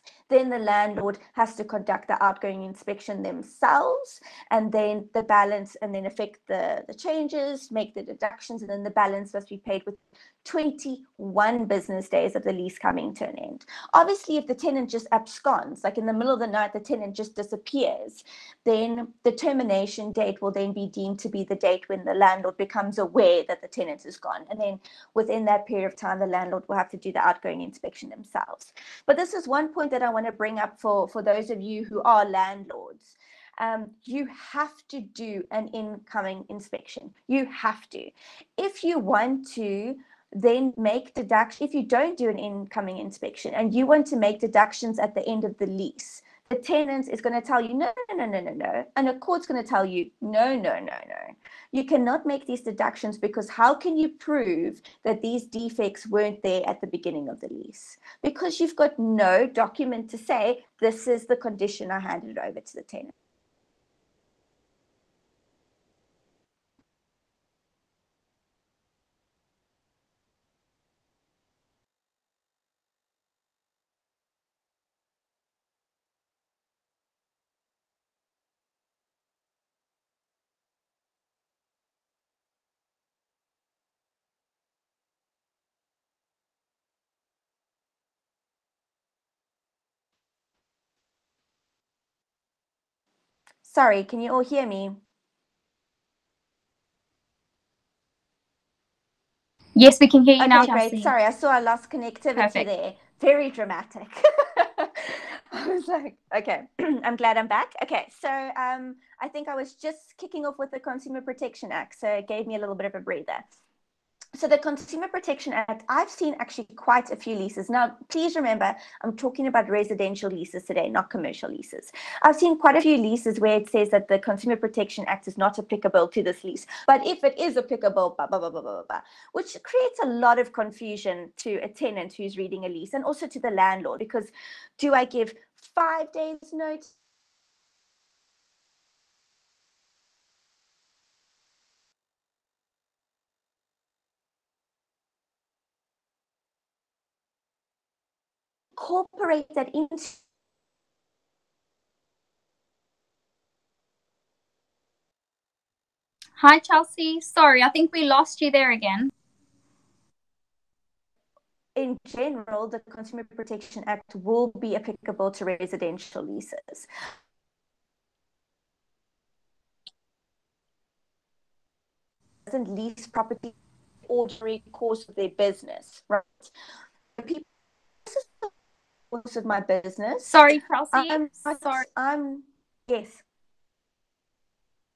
then the landlord has to conduct the outgoing inspection themselves and then the balance and then affect the, the changes, make the deductions, and then the balance must be paid with 21 business days of the lease coming to an end. Obviously, if the tenant just absconds, like in the middle of the night, the tenant just disappears, then the termination date will then be deemed to be the date when the landlord becomes aware that the tenant is gone. And then within that period of time, the landlord will have to do the outgoing inspection themselves. But this is one point that I want to bring up for, for those of you who are landlords. Um, you have to do an incoming inspection. You have to. If you want to then make deduction if you don't do an incoming inspection and you want to make deductions at the end of the lease the tenant is going to tell you no no no no no no and the court's going to tell you no no no no. You cannot make these deductions because how can you prove that these defects weren't there at the beginning of the lease? Because you've got no document to say this is the condition i handed over to the tenant Sorry, can you all hear me? Yes, we can hear you okay, now. Great. Sorry, I saw I lost connectivity Perfect. there. Very dramatic. I was like, okay, I'm glad I'm back. Okay, so um, I think I was just kicking off with the Consumer Protection Act, so it gave me a little bit of a breather. So the Consumer Protection Act, I've seen actually quite a few leases. Now, please remember, I'm talking about residential leases today, not commercial leases. I've seen quite a few leases where it says that the Consumer Protection Act is not applicable to this lease. But if it is applicable, blah, blah, blah, blah, blah, blah, which creates a lot of confusion to a tenant who's reading a lease and also to the landlord because do I give five days notice? Incorporate that into Hi, Chelsea. Sorry, I think we lost you there again. in general, the Consumer Protection Act will be applicable to residential leases. Doesn't lease property ordinary course of their business, right? People, this is the course of my business. Sorry, Chelsea. I'm, Sorry. I'm yes.